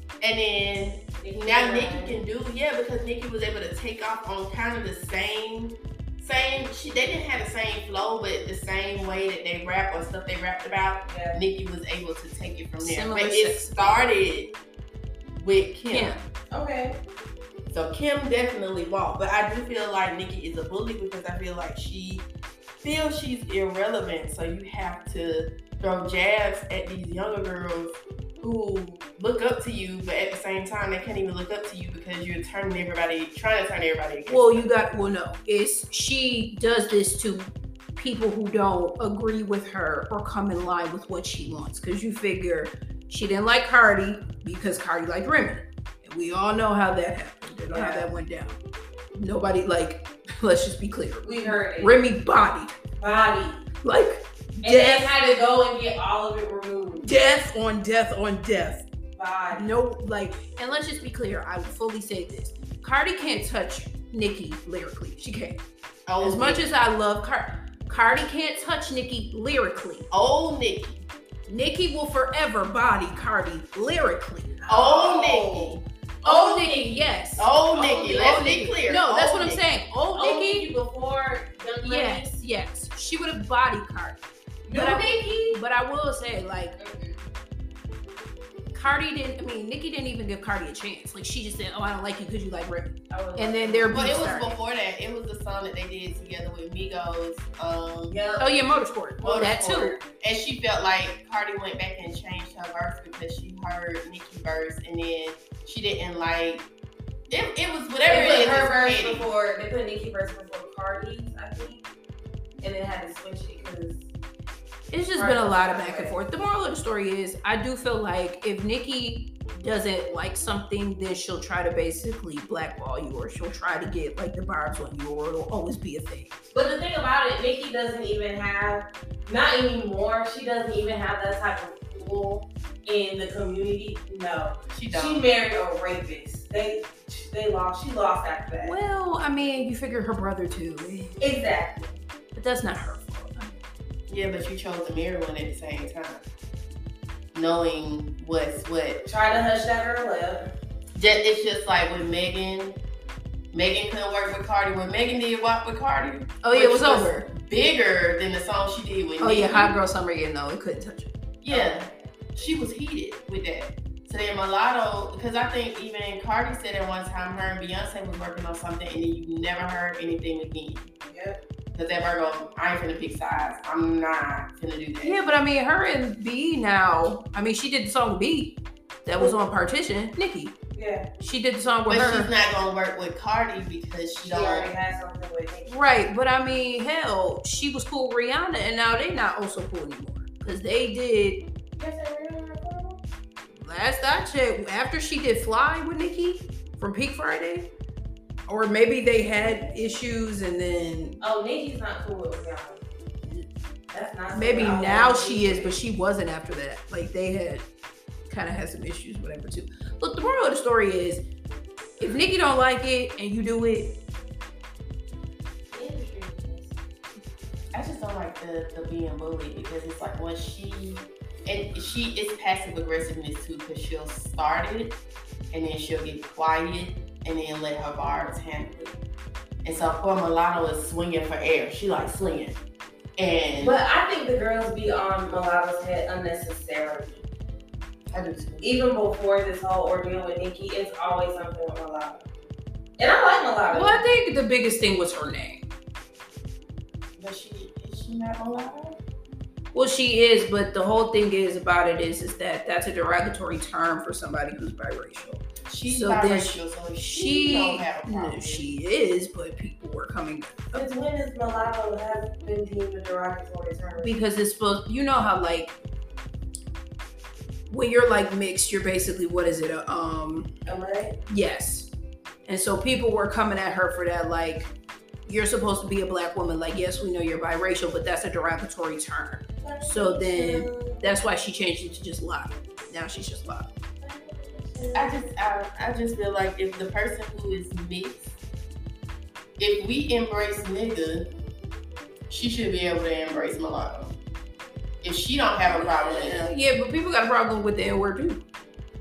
and then Nikki now Minaj. Nikki can do yeah because Nikki was able to take off on kind of the same, same. She they didn't have the same flow, but the same way that they rap or stuff they rapped about. Yeah. Nikki was able to take it from there. Similar but it sex appeal. started with Kim. Kim. Okay. So Kim definitely won't. But I do feel like Nikki is a bully because I feel like she feels she's irrelevant. So you have to throw jabs at these younger girls who look up to you, but at the same time they can't even look up to you because you're turning everybody, trying to turn everybody against. Well, you. you got well no. It's she does this to people who don't agree with her or come in line with what she wants. Cause you figure she didn't like Cardi because Cardi liked Remy. And we all know how that happened and how Yeah. that went down. Nobody like let's just be clear. We heard it. Remy bodied. Body. Like And then death had to go and get all of it removed. death on death on death. Body. No like and let's just be clear, I will fully say this. Cardi can't touch Nikki lyrically. She can't. old As much Nikki, as I love Cardi, Cardi can't touch Nicki lyrically. old Nikki, Nicki will forever body Cardi lyrically. old Oh. Nikki, Old Nicki, yes. old Old Nikki. Nicki. Let's Old be Nicki. clear. Oh, No, that's Old what I'm Nikki. saying. Old Old Nicki, Nikki before Young Money. yes, yes. She would have body Cardi. New But I- Nikki. But I will say, like, Cardi didn't, I mean, Nicki didn't even give Cardi a chance. Like, she just said, oh, I don't like you because you like Remy. I was And like- then their But beef it was started. before that. It was the song that they did together with Migos. Um, Yup. Oh, yeah, Motorsport. Well, that too. Motorsport. And she felt like Cardi went back and changed her verse because she heard Nicki verse and then she didn't like it, it was whatever They put it is. her verse it's petty. before. They put Nikki verse before Cardi's, I think, and then had to switch it because It's just been a lot of back and forth. The moral of the story is, I do feel like if Nikki doesn't like something, then she'll try to basically blackball you, or she'll try to get like the barbs on you, or it'll always be a thing. But the thing about it, Nikki doesn't even have, not anymore, she doesn't even have that type of pull in the community. No. She She don't. married a rapist. They they lost, she lost after that. Well, I mean, you figure her brother too, eh, Exactly. but that's not her fault. yeah, but you chose to marry one at the same time. Knowing what's what. Try to hush that girl up. Just, it's just like with Megan. Megan couldn't work with Cardi. When Megan did walk with Cardi, Oh yeah, it which was over. Bigger than the song she did with Oh Nicki. yeah, hot girl summer. Yeah, no, it couldn't touch it. Yeah, she was heated with that. So then Mulatto, because I think even Cardi said at one time her and Beyonce was working on something, and then you never heard anything again. Oh, Yep. Because that Virgo, I ain't finna pick sides. I'm not finna do that. Yeah, but I mean, her and B now. I mean, she did the song with B that was on Partition. Nikki, Yeah. she did the song But with her. she's not gonna work with Cardi because she She don't. already had something with Nikki. Right, but I mean, hell, she was cool with Rihanna, and now they not also cool anymore because they did Yes, I really wanna go. last I checked after she did Fly with Nicki from Peak Friday, or maybe they had issues, and then Oh, Nikki's not cool with y'all. That's not maybe now she is, but she wasn't after that. Like they had kind of had some issues, whatever. Too. Look, the moral of the story is, if Nicki don't like it and you do it, I just don't like the, the being bullied because it's like when she and she is passive aggressiveness too because she'll start it and then she'll get quiet and then let her barbs handle it. And so poor Mulatto is swinging for air. She like swinging and But I think the girls be on Mulatto's head unnecessarily. I do too. even before this whole ordeal with Nikki, it's always something with Mulatto. And I like Mulatto. well, I think the biggest thing was her name. But she is she not Mulatto? Well, she is, but the whole thing is about it is is that that's a derogatory term for somebody who's biracial. She's So then biracial, so if she, don't have a problem. no, she is, but people were coming Since when is mulatto has been deemed a derogatory term? because it's supposed. You know how like when you're like mixed, you're basically what is it? A, um, Am I? yes. And so people were coming at her for that, like you're supposed to be a black woman. Like yes, we know you're biracial, but that's a derogatory term. So then- That's why she changed it to just lop. Now she's just lop. I just I, I just feel like if the person who is mixed, if we embrace nigga, she should be able to embrace mulatto. If she don't have a problem with it, Yeah, but people got a problem with the N word too.